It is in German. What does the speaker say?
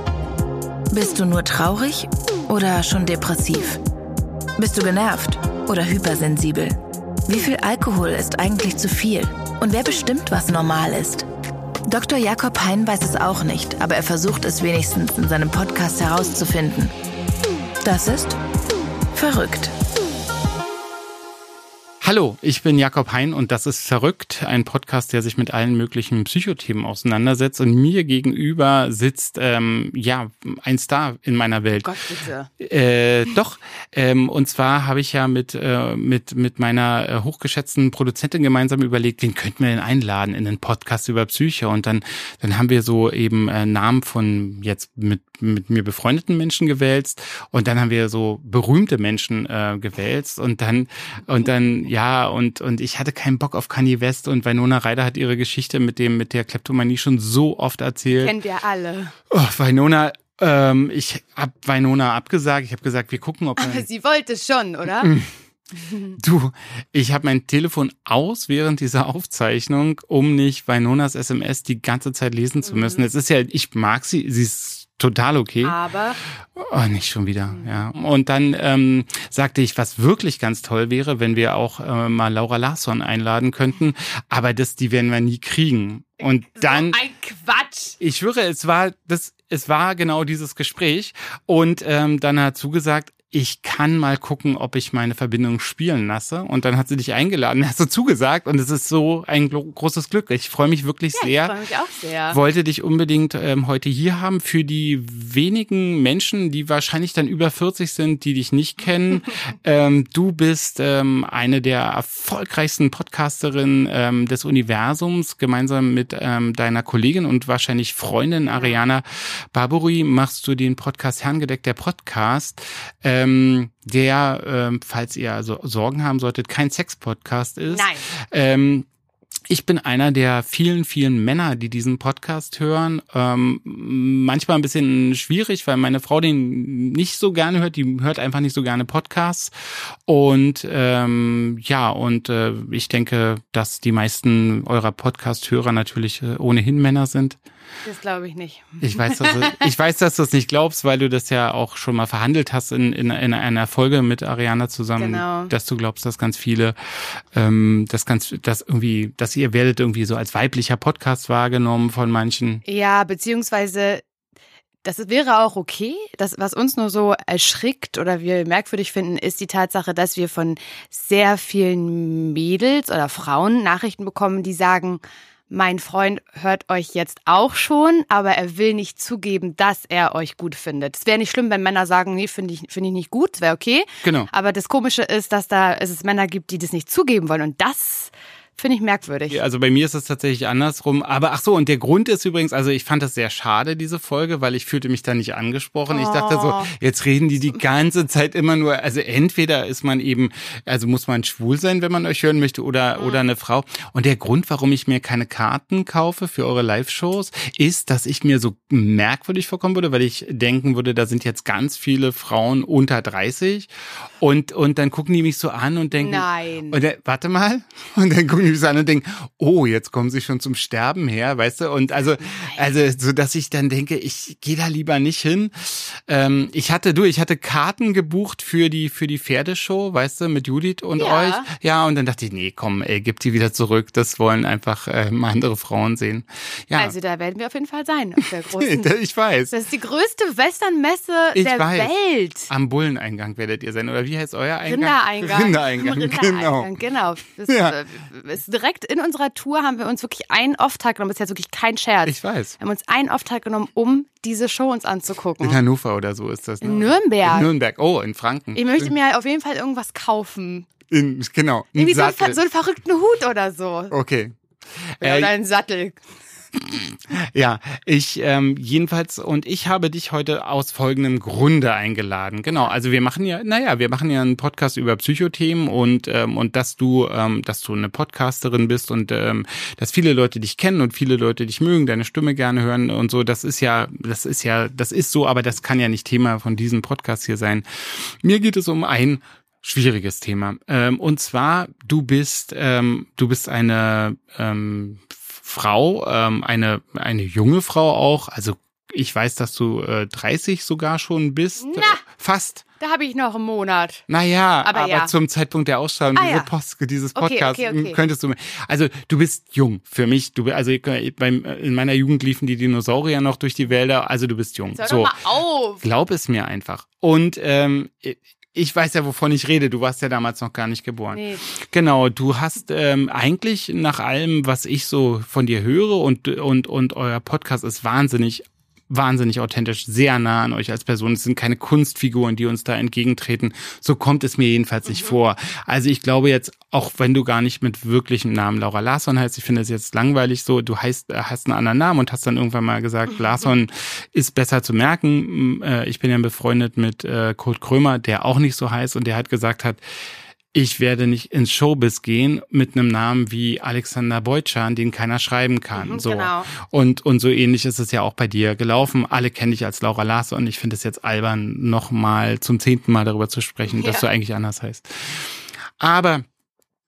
Bist du nur traurig oder schon depressiv? Bist du genervt oder hypersensibel? Wie viel Alkohol ist eigentlich zu viel? Und wer bestimmt, was normal ist? Dr. Jakob Hein weiß es auch nicht, aber er versucht es wenigstens in seinem Podcast herauszufinden. Das ist verrückt. Hallo, ich bin Jakob Hein und das ist Verrückt, ein Podcast, der sich mit allen möglichen Psychothemen auseinandersetzt. Und mir gegenüber sitzt ähm, ja ein Star in meiner Welt. Gott bitte. Äh, doch, ähm, und zwar habe ich ja mit äh, mit mit meiner äh, hochgeschätzten Produzentin gemeinsam überlegt, wen könnten wir denn einladen in den Podcast über Psyche. Und dann dann haben wir so eben äh, Namen von jetzt mit mit mir befreundeten Menschen gewälzt und dann haben wir so berühmte Menschen äh, gewälzt und dann und dann ja und und ich hatte keinen Bock auf Kanye West und Winona Ryder hat ihre Geschichte mit dem mit der Kleptomanie schon so oft erzählt. Kennt ihr alle. Oh, Winona ähm, ich hab Winona abgesagt. Ich habe gesagt, wir gucken, ob Aber sie wollte schon, oder? Du, ich habe mein Telefon aus während dieser Aufzeichnung, um nicht Winonas SMS die ganze Zeit lesen zu müssen. Es ist ja, ich mag sie, sie ist total okay. Aber Oh, nicht schon wieder, ja. Und dann ähm, sagte ich, was wirklich ganz toll wäre, wenn wir auch äh, mal Laura Larsson einladen könnten, aber das, die werden wir nie kriegen. Und dann, so ein Quatsch. ich schwöre, es war das, es war genau dieses Gespräch. Und ähm, dann hat zugesagt, ich kann mal gucken, ob ich meine Verbindung spielen lasse. Und dann hat sie dich eingeladen, hast du zugesagt und es ist so ein großes Glück. Ich freue mich wirklich Ja, sehr ich freue mich auch sehr. wollte dich unbedingt ähm, heute hier haben für die wenigen Menschen, die wahrscheinlich dann über 40 sind, die dich nicht kennen. ähm, du bist ähm, eine der erfolgreichsten Podcasterinnen ähm, des Universums. Gemeinsam mit ähm, deiner Kollegin und wahrscheinlich Freundin Ariana Barbary machst du den Podcast Herrengedeck der Podcast. Ähm, der, ähm, falls ihr also Sorgen haben solltet, kein Sex-Podcast ist. Nein. Ähm, ich bin einer der vielen, vielen Männer, die diesen Podcast hören. Ähm, manchmal ein bisschen schwierig, weil meine Frau den nicht so gerne hört. Die hört einfach nicht so gerne Podcasts. Und ähm, ja, und äh, ich denke, dass die meisten eurer Podcast-Hörer natürlich äh, ohnehin Männer sind. Das glaube ich nicht. Ich weiß, dass du, ich weiß, dass du es nicht glaubst, weil du das ja auch schon mal verhandelt hast in, in, in einer Folge mit Ariana zusammen, Genau. dass du glaubst, dass ganz viele, ähm, dass ganz, dass irgendwie, dass ihr werdet irgendwie so als weiblicher Podcast wahrgenommen von manchen. Ja, beziehungsweise das wäre auch okay. Das, was uns nur so erschrickt oder wir merkwürdig finden, ist die Tatsache, dass wir von sehr vielen Mädels oder Frauen Nachrichten bekommen, die sagen, mein Freund hört euch jetzt auch schon, aber er will nicht zugeben, dass er euch gut findet. Es wäre nicht schlimm, wenn Männer sagen, nee, finde ich, finde ich nicht gut, wäre okay. Genau. Aber das Komische ist, dass da es Männer gibt, die das nicht zugeben wollen. Und das finde ich merkwürdig. Also bei mir ist es tatsächlich andersrum. Aber ach so, und der Grund ist übrigens, also ich fand das sehr schade, diese Folge, weil ich fühlte mich da nicht angesprochen. Ich dachte so, Oh. jetzt reden die die ganze Zeit immer nur, also entweder ist man eben, also muss man schwul sein, wenn man euch hören möchte, oder, oder eine Frau. Und der Grund, warum ich mir keine Karten kaufe für eure Live-Shows, ist, dass ich mir so merkwürdig vorkommen würde, weil ich denken würde, da sind jetzt ganz viele Frauen unter 30 und, und dann gucken die mich so an und denken, Nein. und warte mal. Und dann gucken mich an und denken, oh, jetzt kommen sie schon zum Sterben her, weißt du? Und also, also, so dass ich dann denke, ich gehe da lieber nicht hin. Ähm, ich hatte, du, ich hatte Karten gebucht für die, für die Pferdeshow, weißt du, mit Judith und Ja. euch. Ja, und dann dachte ich, nee, komm, ey, gib die wieder zurück. Das wollen einfach ähm, andere Frauen sehen. Ja, Also da werden wir auf jeden Fall sein. Auf der großen ich weiß. Das ist die größte Westernmesse Ich der weiß. Welt. Am Bulleneingang werdet ihr sein. Oder wie heißt euer Eingang? Rindereingang. Rindereingang, genau. Rindereingang, genau. Das Ja. Ist direkt in unserer Tour haben wir uns wirklich einen Auftrag genommen. Das ist jetzt wirklich kein Scherz. Ich weiß. wir haben uns einen Auftrag genommen, um diese Show uns anzugucken. In Hannover oder so ist das. Ne? In Nürnberg. In Nürnberg. Oh, in Franken. ich möchte mir auf jeden Fall irgendwas kaufen. In, genau. Irgendwie so, ein, Sattel. so einen verrückten Hut oder so. Okay. Ja, Äh, oder einen Sattel. Ja, ich ähm, jedenfalls und ich habe dich heute aus folgendem Grunde eingeladen. Genau, also wir machen ja, naja, wir machen ja einen Podcast über Psychothemen und ähm, und dass du, ähm, dass du eine Podcasterin bist und ähm, dass viele Leute dich kennen und viele Leute dich mögen, deine Stimme gerne hören und so. Das ist ja, das ist ja, das ist so, aber das kann ja nicht Thema von diesem Podcast hier sein. Mir geht es um ein schwieriges Thema. Ähm, und zwar, du bist, ähm, du bist eine ähm, Frau, ähm, eine, eine junge Frau auch, also ich weiß, dass du äh, 30 sogar schon bist. Na. Fast. Da habe ich noch einen Monat. Naja, Aber aber, ja. zum Zeitpunkt der Ausstrahlung Ah, diese ja. Post, dieses Okay, Podcasts okay, okay. könntest du. Also du bist jung für mich. Du also beim in meiner Jugend liefen die Dinosaurier noch durch die Wälder. Also du bist jung. Hör so, doch mal auf. glaub es mir einfach. Und ähm, ich weiß ja, wovon ich rede. Du warst ja damals noch gar nicht geboren. Nee. Genau, du hast ähm, eigentlich nach allem, was ich so von dir höre und und und euer Podcast ist wahnsinnig wahnsinnig authentisch, sehr nah an euch als Person. Es sind keine Kunstfiguren, die uns da entgegentreten. So kommt es mir jedenfalls nicht vor. Also ich glaube jetzt, auch wenn du gar nicht mit wirklichem Namen Laura Larsson heißt, ich finde es jetzt langweilig so, du heißt, äh, hast einen anderen Namen und hast dann irgendwann mal gesagt, Larsson ist besser zu merken. Äh, Ich bin ja befreundet mit äh, Kurt Krömer, der auch nicht so heißt und der hat gesagt hat, ich werde nicht ins Showbiz gehen mit einem Namen wie Alexander Beutschan, den keiner schreiben kann. Mhm, so. genau. Und, und so ähnlich ist es ja auch bei dir gelaufen. Alle kennen dich als Laura Larsson und ich finde es jetzt albern, nochmal zum zehnten Mal darüber zu sprechen, dass Ja. du eigentlich anders heißt. Aber